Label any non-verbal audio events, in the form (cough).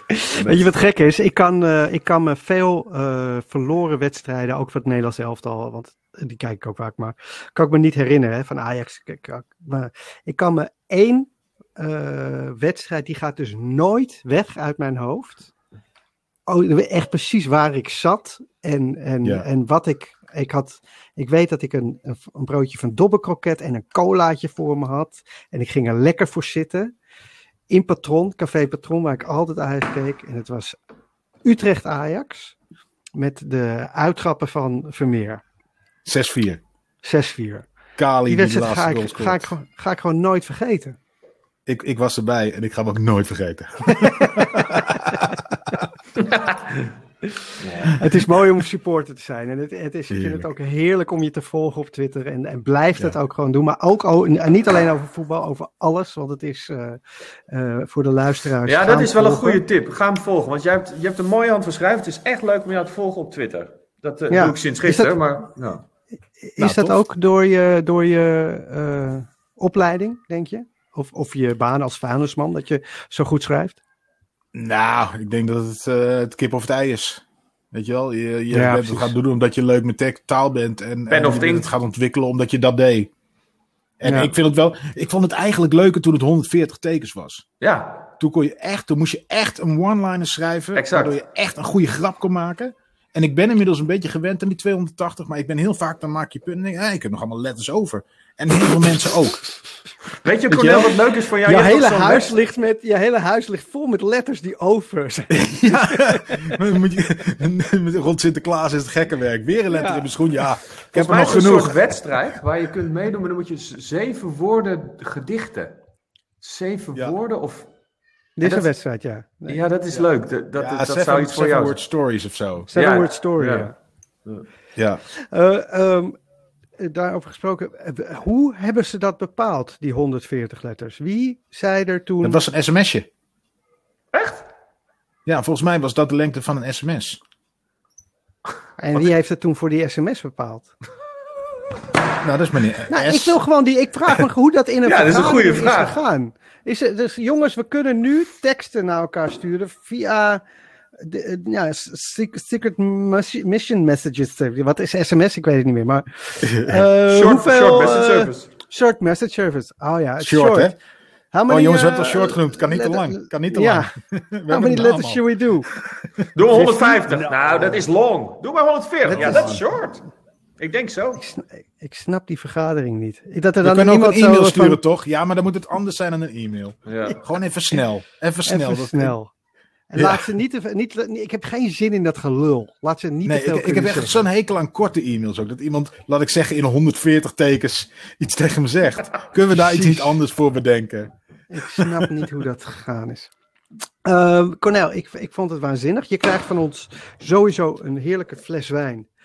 (laughs) Weet je wat gek is? Ik kan, eh, ik kan me veel eh, verloren wedstrijden, ook van het Nederlands elftal, want die kijk ik ook vaak maar, kan ik me niet herinneren hè, van Ajax. Ik, ik- maar ik kan me één eh, wedstrijd, die gaat dus nooit weg uit mijn hoofd. Oh, echt precies waar ik zat en, en, Ja. en wat ik, ik had. Ik weet dat ik een, een, broodje van dobbelkroket en een colaatje voor me had. En ik ging er lekker voor zitten in Patron, Café Patron, waar ik altijd uit keek. En het was Utrecht-Ajax met de uittrappen van Vermeer. 6-4. 6-4. Kali Die die de wedstrijd laatste ga ik, ga, ik, gewoon- ga ik gewoon nooit vergeten. Ik, ik was erbij en ik ga hem ook nooit vergeten. (laughs) Het is mooi om supporter te zijn. En het, het is, ik vind het ook heerlijk om je te volgen op Twitter. En, en blijf dat ook gewoon doen. Maar ook en niet alleen over voetbal, over alles. Want het is eh, eh, voor de luisteraars. Ja, dat is wel een goede tip. Ga hem volgen, want jij hebt, je hebt een mooie hand van schrijven. Het is echt leuk om jou te volgen op Twitter. Dat eh, Ja. doe ik sinds Is gisteren, maar... Is Nou, dat tof. ook door je, door je eh, opleiding, denk je? Of, of je baan als vuilnisman, dat je zo goed schrijft? Nou, ik denk dat het eh, het kip of het ei is. Weet je wel, je, je Ja, bent het gaan doen omdat je leuk met tek- taal bent. En, Pen en of je bent inkt. het gaat ontwikkelen omdat je dat deed. En Ja. ik vind het wel, ik vond het eigenlijk leuker toen het 140 tekens was. ja, Toen, kon je echt, toen moest je echt een one-liner schrijven. Exact. Waardoor je echt een goede grap kon maken. En ik ben inmiddels een beetje gewend aan die 280. Maar ik ben heel vaak, dan maak je punten. En denk, ik, "Hé, ik heb nog allemaal letters over. En heel veel mensen ook. Weet je, Cornel, wat leuk is van jou? je, hele huis ligt met, je hele huis ligt vol met letters die over zijn. (laughs) ja, (laughs) moet je, (laughs) rond Sinterklaas is het gekke werk. Weer een letter Ja. in mijn schoen. Ja, ik heb er nog is het een genoeg. soort wedstrijd waar je kunt meedoen, maar dan moet je zeven woorden gedichten. Zeven Ja. woorden of... Dit is dat- een wedstrijd, ja. Ja, dat is leuk. Dat, dat, ja, dat seven, zou iets voor jou word stories of zo. Seven Ja, word story, ja. ja. Ja. Eh, ehm, eh, daarover gesproken, eh, hoe hebben ze dat bepaald, die 140 letters? Wie zei er toen... Dat was een sms'je. Echt? Ja, volgens mij was dat de lengte van een sms. En wie heeft het toen voor die sms bepaald? Nou, dat is meneer Nou, S. ik wil gewoon die. Ik vraag me (laughs) hoe dat in een Ja, dat is een goede vraag. is gegaan. Is het, dus jongens, we kunnen nu teksten naar elkaar sturen via. De, eh, ja, secret mission messages. Wat is sms? Ik weet het niet meer. Maar. (laughs) eh, Short, hoeveel, short message eh, service. short message service. Oh ja, het Short, hè? How Oh many, jongens, we hebben het al short genoemd. Kan niet te lang. Kan niet te lang. (laughs) We How many letters should we do? Doe 150. Nou, dat is long. Doe maar 140. Dat ja, dat is short. Ik denk zo. Ik sna- Ik snap die vergadering niet. Dat er We dan kunnen ook iemand een e-mail sturen, van- toch? Ja, maar dan moet het anders zijn dan een e-mail. Ja. Gewoon even snel. Even snel. Even snel. En Ja. laat ze niet, te, niet, ik heb geen zin in dat gelul. Laat ze niet Nee, te veel ik, ik heb echt zo'n hekel aan korte e-mails ook. Dat iemand, laat ik zeggen, in 140 tekens iets tegen me zegt. Kunnen we daar iets niet anders voor bedenken? Ik snap niet hoe dat gegaan is. Ehm Cornel, ik, ik vond het waanzinnig. Je krijgt van ons sowieso een heerlijke fles wijn.